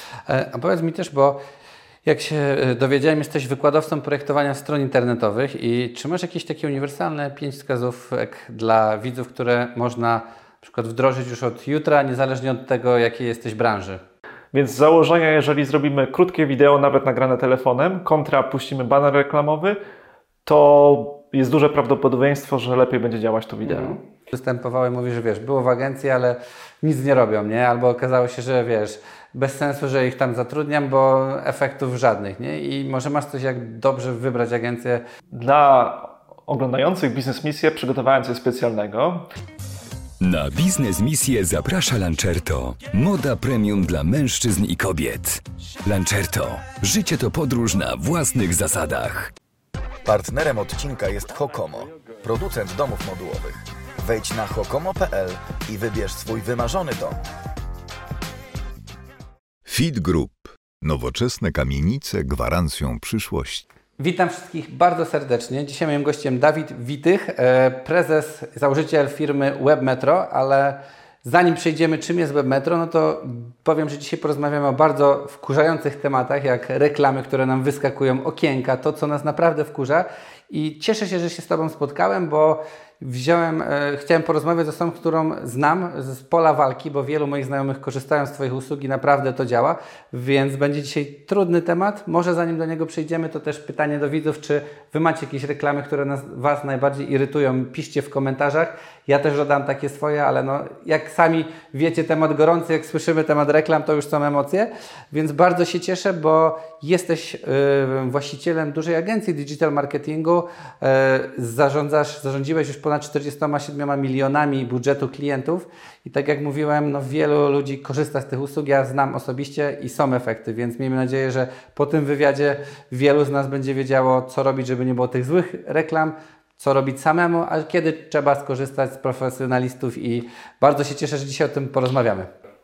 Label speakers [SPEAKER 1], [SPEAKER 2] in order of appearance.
[SPEAKER 1] E, a powiedz mi też, bo jak się e, dowiedziałem, jesteś wykładowcą projektowania stron internetowych i czy masz jakieś takie uniwersalne pięć wskazówek dla widzów, które można na przykład wdrożyć już od jutra, niezależnie od tego, jakiej jesteś branży?
[SPEAKER 2] Więc z założenia, jeżeli zrobimy krótkie wideo, nawet nagrane telefonem, kontra puścimy baner reklamowy, to jest duże prawdopodobieństwo, że lepiej będzie działać to wideo. Mhm.
[SPEAKER 1] Występowałem, mówisz, że wiesz, było w agencji, ale nic nie robią, nie? Albo okazało się, że wiesz, bez sensu, że ich tam zatrudniam, bo efektów żadnych, nie? I może masz coś, jak dobrze wybrać agencję?
[SPEAKER 2] Dla oglądających biznes misję przygotowałem coś specjalnego.
[SPEAKER 3] Na biznes misję zaprasza Lancerto. Moda premium dla mężczyzn i kobiet. Lancerto. Życie to podróż na własnych zasadach.
[SPEAKER 4] Partnerem odcinka jest Hokomo, producent domów modułowych. Wejdź na hokomo.pl i wybierz swój wymarzony dom.
[SPEAKER 5] Feed Group. Nowoczesne kamienice gwarancją przyszłości.
[SPEAKER 1] Witam wszystkich bardzo serdecznie. Dzisiaj moim gościem Dawid Witych, e, prezes, założyciel firmy WebMetro, ale zanim przejdziemy czym jest WebMetro, no to powiem, że dzisiaj porozmawiamy o bardzo wkurzających tematach, jak reklamy, które nam wyskakują, okienka, to co nas naprawdę wkurza. I cieszę się, że się z Tobą spotkałem, bo wziąłem, e, chciałem porozmawiać z osobą, którą znam z pola walki, bo wielu moich znajomych korzystają z Twoich usług i naprawdę to działa, więc będzie dzisiaj trudny temat. Może zanim do niego przejdziemy, to też pytanie do widzów, czy Wy macie jakieś reklamy, które nas, Was najbardziej irytują? Piszcie w komentarzach. Ja też dodam takie swoje, ale no, jak sami wiecie, temat gorący, jak słyszymy temat reklam, to już są emocje, więc bardzo się cieszę, bo jesteś yy, właścicielem dużej agencji digital marketingu, yy, zarządzasz, zarządziłeś już ponad ponad 47 milionami budżetu klientów. I tak jak mówiłem, no wielu ludzi korzysta z tych usług, ja znam osobiście i są efekty, więc miejmy nadzieję, że po tym wywiadzie wielu z nas będzie wiedziało, co robić, żeby nie było tych złych reklam, co robić samemu, a kiedy trzeba skorzystać z profesjonalistów i bardzo się cieszę, że dzisiaj o tym porozmawiamy.